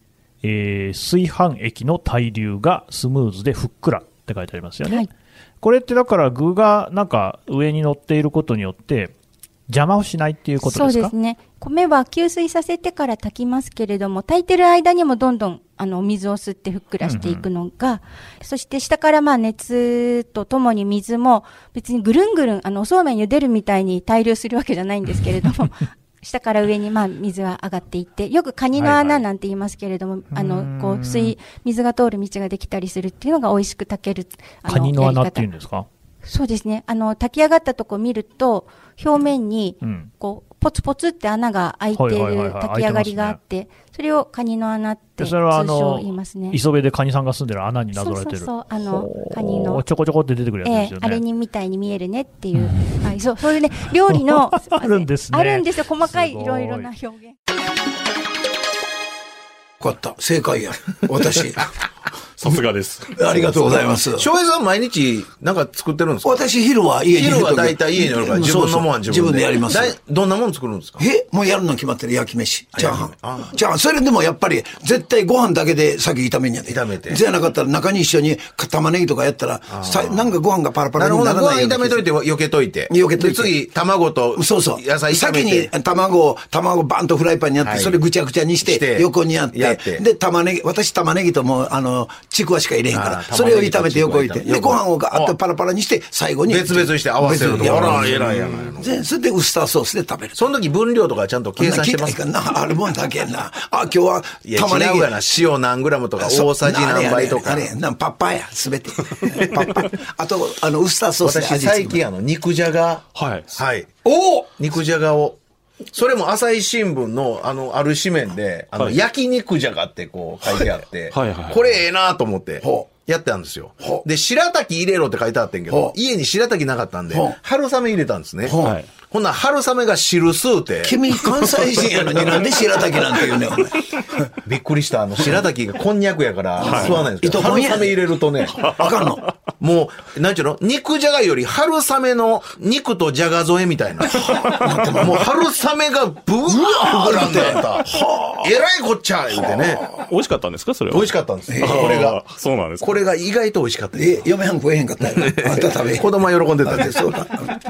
えー炊飯液の対流がスムーズでふっくらって書いてありますよね。はいこれってだから具がなんか上に乗っていることによって、邪魔をしないっていうことそうですでかすね。米は吸水させてから炊きますけれども、炊いてる間にもどんどん、あの、お水を吸ってふっくらしていくのが、そして下からまあ熱とともに水も、別にぐるんぐるん、あの、おそうめん茹でるみたいに大量するわけじゃないんですけれど も、下から上にまあ水は上がっていって、よくカニのはいは穴いなんて言いますけれども、あうーの、んこう、水、水が通る道ができたりするっていうのが美味しく炊ける、あカニの穴っていうんやりですか方そうですね。あの、炊き上がったとこ見ると、表面に、うん。こう、ポツポツって穴が開いているはいはいはいはい炊き上がりがあって、それをカニの穴ってで通それはあ称の、言いますね。磯辺でカニさんが住んでる穴になぞらえてる。そうそうそうあのほうカニのちょこちょこって出てくるやつえでえすよね。あれにみたいに見えるねっ ていう。はい、そう、そういうね、料理の、すいませあるんですねあるんですよ、細かいすごいいろいろな表現。よかった。正解や。私。 さすがです。ありがとうございます。翔平さん毎日なんか作ってるんですか私、昼は家にいる昼時は大体家におるから、うん自分のもんは自そうそう自分分で。でやります。だいどんなもん作るんですかえもうやるの決まってる焼き飯。チャーハあン。チャーハン。それでもやっぱり、絶対ご飯だけで先炒めんやで。炒めてじゃなかったら中に一緒に玉ねぎとかやったら、さなんかご飯がパラパなラるにほなど。らごない飯ような炒めといて、避けといて。避けといてで次、卵と、そうそう。野菜炒め先てに。卵を、卵をバンとフライパンにやって、はいそれぐちゃぐちゃにししてて、横にやっやってて、で、玉ねぎ、私玉ねぎともう、あの、ちくわしか入れへんかあら、ー玉ねぎとそれを炒めて横置いて、ちくわ炒めで、ご飯をガーッとパラパラにして、最後に。別々にして合わせると別々にあら偉いやないのでそれでウスターソースで食べる。その時分量とかちゃんと計算してますあんな聞いたらいかんな。あるもんだけやな。あ、今日はいや、玉ね違ぎうがな。塩何グラムとか、そう大さじ何倍とかあれ。やあれやなんパッパや、すべて。パッ パ。あと、あの、ウスターソースで私、味付最け。近あの、肉じゃが。はい。はい。おお肉じゃがを。それも朝日新聞の、あの、ある紙面で、あの、はい焼肉じゃがってこう書いてあって、はいはいはいこれええなと思ってほ、やってたんですよほ。うで、白滝入れろって書いてあってんけどほ、う家に白滝なかったんでほう、春雨入れたんですね。ほうはいほんなら春雨が汁吸うて、君、関西人やのになんで白滝なんて言うねん、お前。びっくりした、あの、白滝がこんにゃくやから、吸わないんですけ糸ど、こん春や雨入れると ね、あかんの。もう、なんちゅうの肉じゃがより春雨の肉とじゃが添えみ たいな。もう春雨がブワー膨らんであった。えらいこっちゃ言うてね。美味しかったんですかそれは。美味しかかったんですよ。これ が。。そうなんですかこれが意外と美味しかったです。え、嫁はん食えへんかったやろ。あんた食べへん。子供は喜んでたんであす。そうか。